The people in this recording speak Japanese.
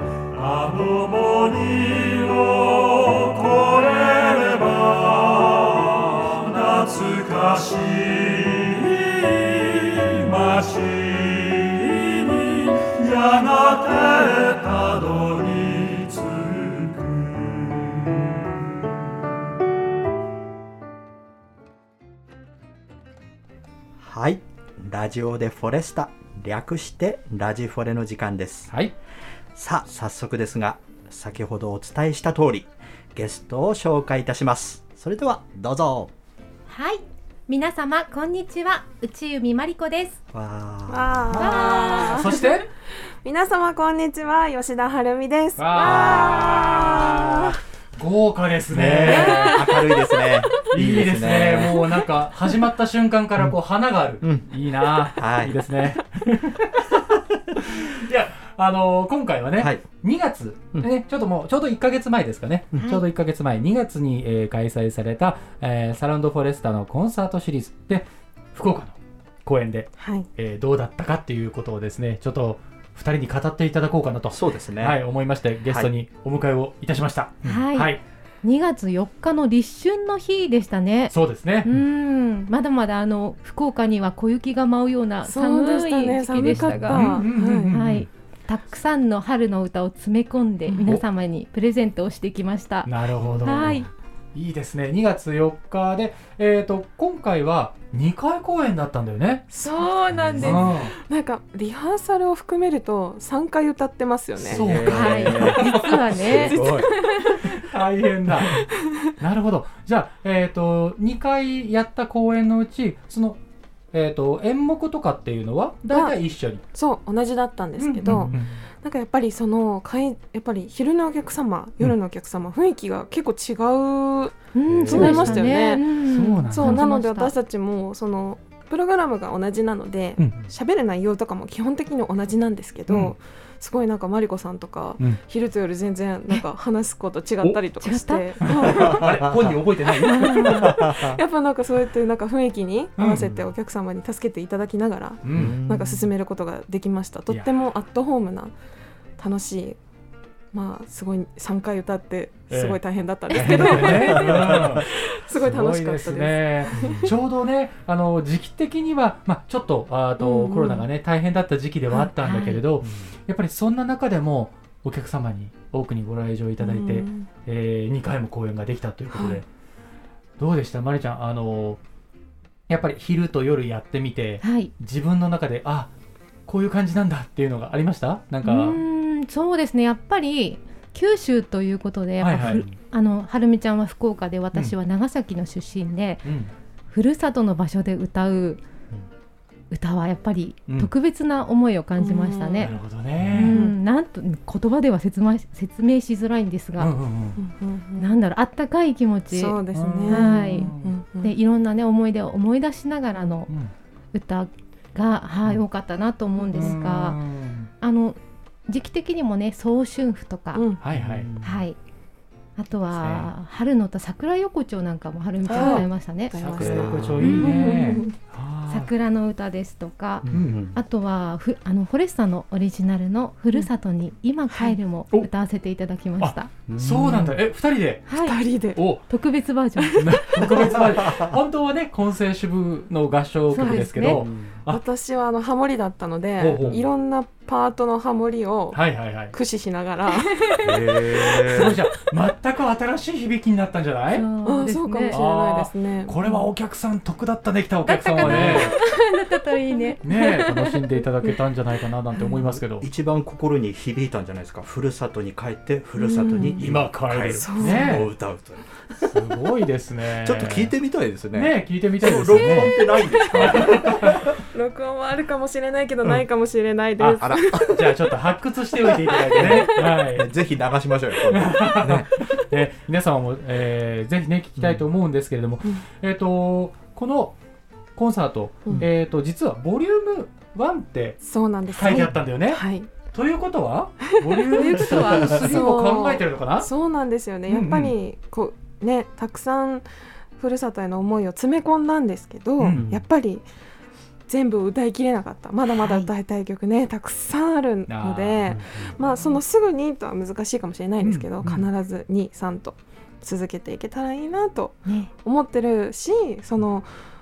あの森を越えれば懐かしい街にやがてたどり着くはいラジオでフォレスタ略してラジフォレの時間ですはい、さあ早速ですが先ほどお伝えした通りゲストを紹介いたしますそれではどうぞはい、皆様こんにちは、内海まりこです。わわそしてー皆様こんにちは吉田晴美ですわー豪華ですーねね。え明るいですね いいですね。もうなんか始まった瞬間からこう花がある。いいな。はいいいですね。 いや、あのー今回はね、はい2月、ね、ちょっともうちょうど1ヶ月前ですかね。んちょうど1ヶ月前、2月に、えー開催された、えーサラウンドフォレスタのコンサートシリーズで福岡の公演で、はいえーどうだったかっていうことをですね、ちょっと2人に語っていただこうかなと。そうですねはい、思いましてゲストにお迎えをいたしました。はい、はい、 2月4日の立春の日でしたね。そうですねう。ん、まだまだあの福岡には小雪が舞うようなそう寒でいしたね時期でした寒が、かっうんうんうんうんはい、たくさんの春の歌を詰め込んで皆様にプレゼントをしてきました。なるほど。はい、いいですね。2月4日で、えっ、と今回は2回公演だったんだよね。そうなんですうんなんかリハーサルを含めると3回歌ってますよねそうかはい、実 はね、ごい。大変だ。なるほど。じゃあえっ、と2回やった公演のうちそのえっ、と演目とかっていうのは大体一緒に。そう同じだったんですけど、うんうんうんなんかやっぱりその会やっぱり昼のお客様夜のお客様、雰囲気が結構違う、うん、そうでなりましたよねうんそうなんだそうなので感じました私たちもそのプログラムが同じなのでうん喋、る内容とかも基本的に同じなんですけど、うんすごいなんかマリコさんとか、うん昼と夜全然なんか話すこと違ったりとかして、あれ本人覚えてない やっぱなんかそうやってなんか雰囲気に合わせてうんお客様に助けていただきながら、うんなんか進めることができましたとってもアットホームな楽しいまあすごい3回歌ってすごい大変だったんですけど、 すごい楽しかったですすごいねちょうど ねあの時期的には、まあ、ちょっとああと、うんうんコロナがね大変だった時期ではあったんだけれど、やっぱりそんな中でもお客様に多くにご来場いただいて、うんえ2回も公演ができたということで、はいどうでしたまりちゃんあのやっぱり昼と夜やってみてはい自分の中であこういう感じなんだっていうのがありましたなんうか、ーんそうですねやっぱり九州ということでやっはいぱふ、はい、あのはるみちゃんは福岡で私は長崎の出身で、うんふるさとの場所で歌う歌はやっぱりうん特別な思いを感じましたなね。るほどうね、ん、なんと言葉では説明説明しづらいんですうんが、うんうんうんうんなんだろうあったかい気持ちそうですね、はいうんうんでいろんなね思い出を思い出しながらのうん歌が、はい、多かったなと思うんですうが、んあの時期的にもね早春譜とか、うんはいはい、はい。あとは春の歌桜横丁なんかも春みちゃん歌いましたね。歌いまし桜た横丁いいねうんあー桜の歌ですとかう、んうんあとはふあのフォレスタのオリジナルのふるさとに今帰るもうんはい歌わせていただきました。そうなんだえ二人ではい。二人でお特別バージョン。特別まで 本当はね混声支部の合唱曲ですけそどうあ私はあのハモリだったのでほうほういろんなパートのハモリをはいはいはい駆使しながら、すごいじゃん全く新しい響きになったんじゃないうんそうかもしれないですねこれはお客さん得だったね来たお客さんはねだったといいね。ね楽しんでいただけたんじゃないかななんて思います けど一番心に響いたんじゃないですか。ふるさとに帰って、ふるさとに今帰る。そうをね歌うという。すごいですねちょっと聞いてみたいですね。ね聞いてみたいです録音っね てないんですか。録音はあるかもしれないけどないかもしれないです、あら、じゃあちょっと発掘しておいていただいてねはいぜひ流しましょうよ。今度ねえー皆様も、えーぜひね聞きたいと思うんですけれども、うんえっ、とこのコンサート、うんえっ、と実はボリューム1ってそうなんです書いてあったんだよね。はいということはボリュームとは3を考えてるのかな？そうなんですよねうんうやんっぱりこうねたくさんふるさとへの思いを詰め込んだんですけど、うんやっぱり全部歌いきれなかったまだまだ歌いたい曲ね、たくさんあるのでまあそのすぐにとは難しいかもしれないんですけど、うんう必ず23と続けていけたらいいなとね。思ってるしその